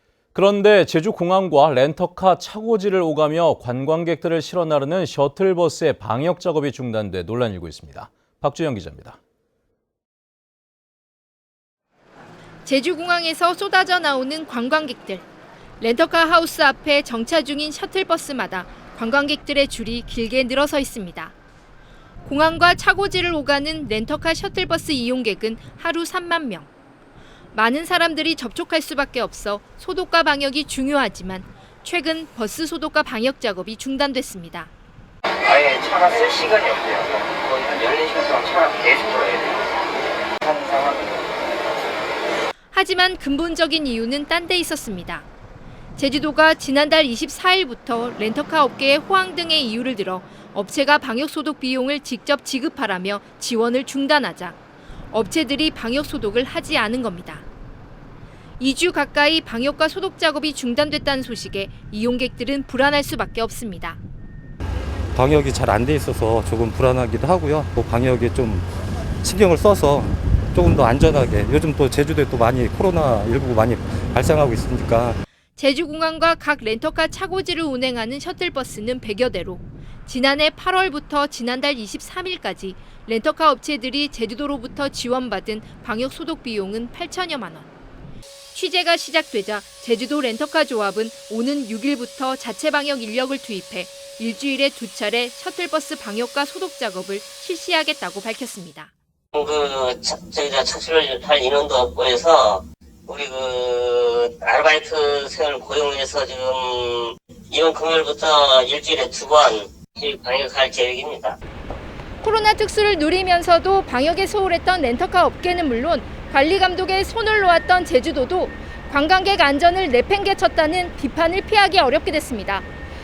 그런데 제주 공항과 렌터카 차고지를 오가며 관광객들을 실어 나르는 셔틀버스의 방역 작업이 중단돼 논란이 일고 있습니다. 박주영 기자입니다. 제주공항에서 쏟아져 나오는 관광객들. 렌터카 하우스 앞에 정차 중인 셔틀버스마다 관광객들의 줄이 길게 늘어서 있습니다. 공항과 차고지를 오가는 렌터카 셔틀버스 이용객은 하루 3만 명. 많은 사람들이 접촉할 수밖에 없어 소독과 방역이 중요하지만 최근 버스 소독과 방역 작업이 중단됐습니다. 아예 차가 쓸 시간이 없대요. 거의 한 14시간 동안 차가 계속 돌아야 돼요. 하는 상황이에요. 하지만 근본적인 이유는 딴 데 있었습니다. 제주도가 지난달 24일부터 렌터카 업계의 호황 등의 이유를 들어 업체가 방역 소독 비용을 직접 지급하라며 지원을 중단하자 업체들이 방역 소독을 하지 않은 겁니다. 2주 가까이 방역과 소독 작업이 중단됐다는 소식에 이용객들은 불안할 수밖에 없습니다. 방역이 잘 안 돼 있어서 조금 불안하기도 하고요. 또 방역에 좀 신경을 써서 조금 더 안전하게 요즘 또 제주도에 또 많이 코로나 19 많이 발생하고 있으니까 제주공항과 각 렌터카 차고지를 운행하는 셔틀버스는 100여 대로 지난해 8월부터 지난달 23일까지 렌터카 업체들이 제주도로부터 지원받은 방역 소독 비용은 8천여만 원. 취재가 시작되자 제주도 렌터카 조합은 오는 6일부터 자체 방역 인력을 투입해 일주일에 두 차례 셔틀버스 방역과 소독 작업을 실시하겠다고 밝혔습니다. 그 차- 저희가 착취를 할 인원도 없고 해서 우리 그 아르바이트생을 고용해서 지금 이번 금요일부터 일주일에 두 번 방역할 계획입니다. 코로나 특수를 누리면서도 방역에 소홀했던 렌터카 업계는 물론 관리 감독에 손을 놓았던 제주도도 관광객 안전을 내팽개쳤다는 비판을 피하기 어렵게 됐습니다.